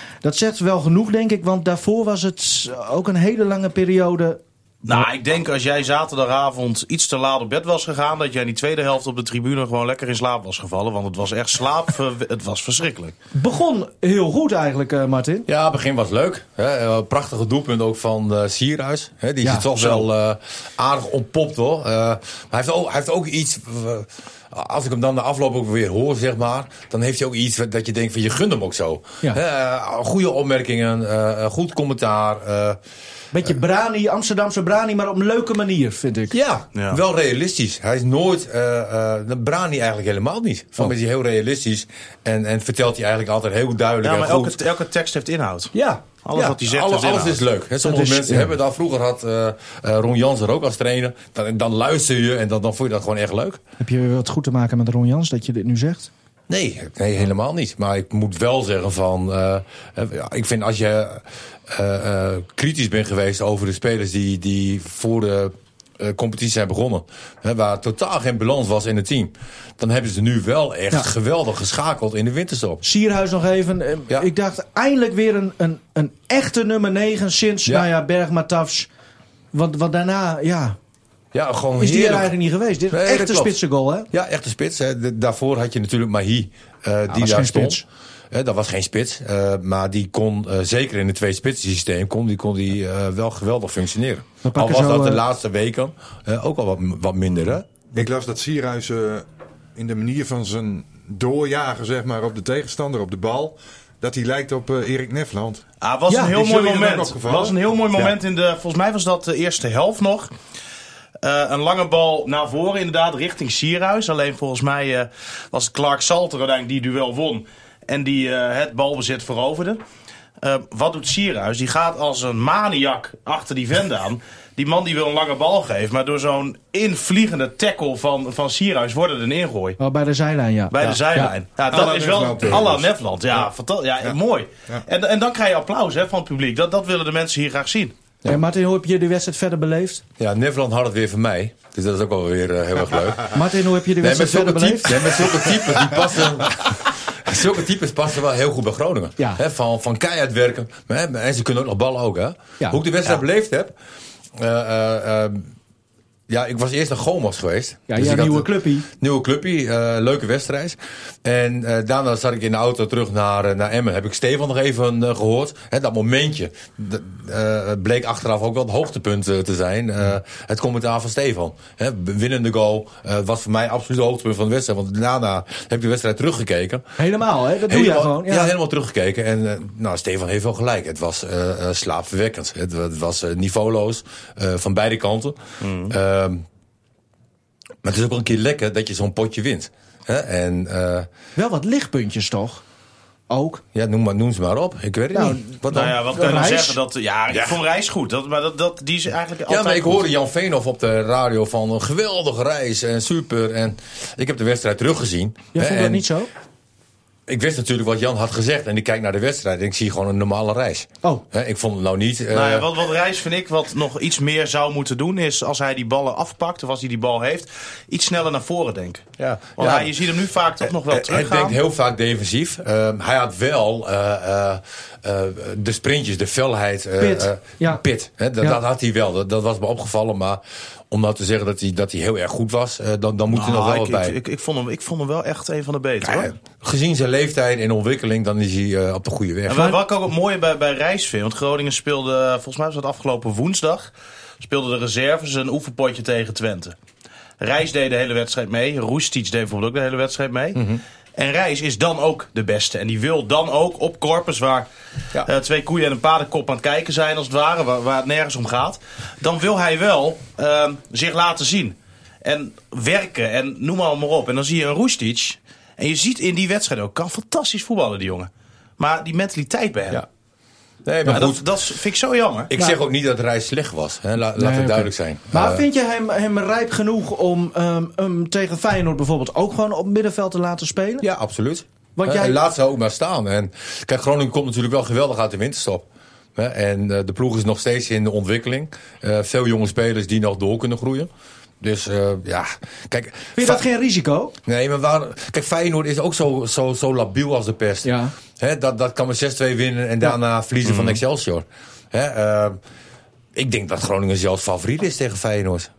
Dat zegt wel genoeg, denk ik. Want daarvoor was het ook een hele lange periode. Nou, ik denk als jij zaterdagavond iets te laat op bed was gegaan... dat jij in die tweede helft op de tribune gewoon lekker in slaap was gevallen. Want het was echt slaap... het was verschrikkelijk. Begon heel goed eigenlijk, eh, Martin. Ja, het begin was leuk. Hè. Eh, Prachtige doelpunt ook van eh, Sierhuis. Hè, die Ja, is toch zo. wel eh, aardig ontpopt hoor. Eh, maar hij heeft, ook, hij heeft ook iets. eh, als ik hem dan de afloop ook weer hoor, zeg maar. Dan heeft hij ook iets wat- dat je denkt van je gunt hem ook zo. Ja. Hè, eh, goede opmerkingen, eh, een goed commentaar. eh, Beetje brani, Amsterdamse brani, maar op een leuke manier, vind ik. ja, Ja. wel realistisch. Hij is nooit. eh eh dat Brani eigenlijk helemaal niet. Van Oh. is hij heel realistisch. En, en vertelt hij eigenlijk altijd heel duidelijk. Ja, en maar goed. elke, elke tekst heeft inhoud. Ja. Alles Ja, wat hij zegt, alle- heeft alles inhoud. is leuk. Hè, sommige is- mensen ja. hebben dat. Vroeger had eh, eh, Ron Jans er ook als trainer. Dan, dan luister je en dan, dan vond je dat gewoon echt leuk. Heb je wat goed te maken met Ron Jans dat je dit nu zegt? Nee, nee, helemaal niet. Maar ik moet wel zeggen van... eh, eh, ja, ik vind als je eh, eh, kritisch bent geweest over de spelers die, die voor de eh, competitie zijn begonnen... Hè, waar totaal geen balans was in het team... dan hebben ze nu wel echt Ja. geweldig geschakeld in de winterstop. Sierhuis nog even. Eh, Ja. Ik dacht eindelijk weer een, een, een echte nummer 9 sinds Ja. nou ja, Bergma Tafs. Want, want daarna ja, Ja, gewoon is die er heerlijk. eigenlijk niet geweest. Dit is Nee, dat echt een klopt. spitse goal, hè? Ja, echte spits. Hè. De- daarvoor had je natuurlijk Mahi, eh, die Ah, was daar geen stond. spits. Hè, dat was geen spits. eh, maar die kon, eh, zeker in het twee-spitsen-systeem, kon die, kon die eh, wel geweldig functioneren. We Al pakken was zo, dat de eh, laatste weken eh, ook al wat, wat minder, hè? Ik las dat Sierhuis eh, in de manier van zijn doorjagen zeg maar, op de tegenstander, op de bal... dat hij lijkt op eh, Erik Nefland. Ah, was, Ja, een heel is mooi jullie dan ook moment. opgevallen? was een heel mooi moment in de. Volgens mij was dat de eerste helft nog. Eh, een lange bal naar voren, inderdaad, richting Sierhuis. Alleen volgens mij eh, was het Clark Salter uiteindelijk die duel won. En die eh, het balbezit veroverde. Eh, wat doet Sierhuis? Die gaat als een maniak achter die vent aan. Die man die wil een lange bal geven. Maar door zo'n invliegende tackle van, van Sierhuis wordt het een ingooi. Oh, bij de zijlijn, ja. Bij de zijlijn. Ja, Alla dat is wel Nefland, eh, Alla dus. Nefland. Ja, fanta- ja, mooi. Ja. En, en dan krijg je applaus hè, van het publiek. Dat, dat willen de mensen hier graag zien. Hey, Martin, hoe heb je de wedstrijd verder beleefd? Ja, Neverland had het weer van mij. Dus dat is ook wel weer eh, heel erg leuk. Martin, hoe heb je de Nee, met wedstrijd zulke, verder beleefd? type, nee, met zulke types die passen. Zulke types passen wel heel goed bij Groningen. Ja. Hè, van, van keihard werken. Maar, hè, en ze kunnen ook nog ballen ook. Hè. Ja. Hoe ik de wedstrijd beleefd heb. eh, eh, eh, Ja, ik was eerst naar Gomas geweest. Ja, Dus jouw ik had nieuwe een- clubpie. Nieuwe clubpie, eh, leuke wedstrijd. En eh, daarna zat ik in de auto terug naar, eh, naar Emmen. Heb ik Stefan nog even eh, gehoord. Hè, dat momentje d- eh, bleek achteraf ook wel het hoogtepunt eh, te zijn. Eh, het commentaar van Stefan. Hè, winnende goal eh, was voor mij absoluut het hoogtepunt van de wedstrijd. Want daarna heb ik de wedstrijd teruggekeken. Helemaal, hè? Dat doe je Helemaal- gewoon. Ja. helemaal teruggekeken. En eh, nou, Stefan heeft wel gelijk. Het was eh, eh, slaapverwekkend. Het, wa- het was eh, niveauloos eh, van beide kanten. Mm. Ehm, maar het is ook wel een keer lekker dat je zo'n potje wint. Hè? En eh, Wel wat lichtpuntjes toch? Ook. ja, noem, maar, noem ze maar op. Ik weet het Nou, niet. Wat dan? Nou ja, wat kan je nou Reis? zeggen? Dat, ja, ik vond Reis goed. Dat, maar dat, dat, die is eigenlijk Ja, altijd maar ik goed. hoorde Jan Veenhoff op de radio van een geweldige reis en super. En ik heb de wedstrijd teruggezien. Jij Hè, vond dat en niet zo? Ik wist natuurlijk wat Jan had gezegd. En ik kijk naar de wedstrijd en ik zie gewoon een normale reis. Oh. Hè, ik vond het nou niet... eh, Nou ja, wat, wat Reis vind ik wat nog iets meer zou moeten doen is als hij die ballen afpakt of als hij die bal heeft, iets sneller naar voren denken. Ja. Want Ja. hij- je ziet hem nu vaak toch nog wel Eh, Hij- Hij teruggaan. denkt heel vaak defensief. Ehm, hij had wel eh, eh, eh, de sprintjes, de felheid. eh, Pit. eh, Ja. pit. Hè, dat, Ja. dat had hij wel. Dat, dat was me opgevallen. Maar om nou te zeggen dat hij, dat hij heel erg goed was, eh, dan, dan moet hij nog Ah, wel ik, wat bij. ik, ik, ik vond hem, ik vond hem wel echt een van de betere. Ja, hoor. gezien zijn leeftijd en ontwikkeling, dan is hij eh, op de goede weg. En wat, wat ik ook het mooie bij, bij Reis vind, want Groningen speelde, volgens mij was dat afgelopen woensdag, speelden de reserves een oefenpotje tegen Twente. Reis deed de hele wedstrijd mee, Roestic deed bijvoorbeeld ook de hele wedstrijd mee. Mhm. En Reis is dan ook de beste. En die wil dan ook op Corpus, waar Ja. eh, twee koeien en een paardenkop aan het kijken zijn als het ware, waar, waar het nergens om gaat. Dan wil hij wel ehm, zich laten zien. En werken en noem maar, maar op. En dan zie je een Roestic. En je ziet in die wedstrijd ook, kan fantastisch voetballen die jongen. Maar die mentaliteit bij hem. Ja. Nee, maar Ja, goed. dat, dat vind ik zo jammer. ik Nou. zeg ook niet dat Reis slecht was. Hè. La- laat Nee, oké. het duidelijk zijn. Maar Eh, vind je hem, hem rijp genoeg om ehm, hem tegen Feyenoord bijvoorbeeld ook gewoon op middenveld te laten spelen? Ja, absoluut. Want Want jij- Laat ze ook maar staan. En kijk, Groningen komt natuurlijk wel geweldig uit de winterstop. Hè, En eh, de ploeg is nog steeds in de ontwikkeling. Eh, veel jonge spelers die nog door kunnen groeien. Dus eh, ja, kijk. Vind je dat geen risico? Nee, maar waar... Kijk, Feyenoord is ook zo, zo, zo labiel als de pest. Ja. Mhm. Hè, dat, dat kan met 6-2 winnen en daarna verliezen van Excelsior. Hè, eh, ik denk dat Groningen zelfs favoriet is tegen Feyenoord.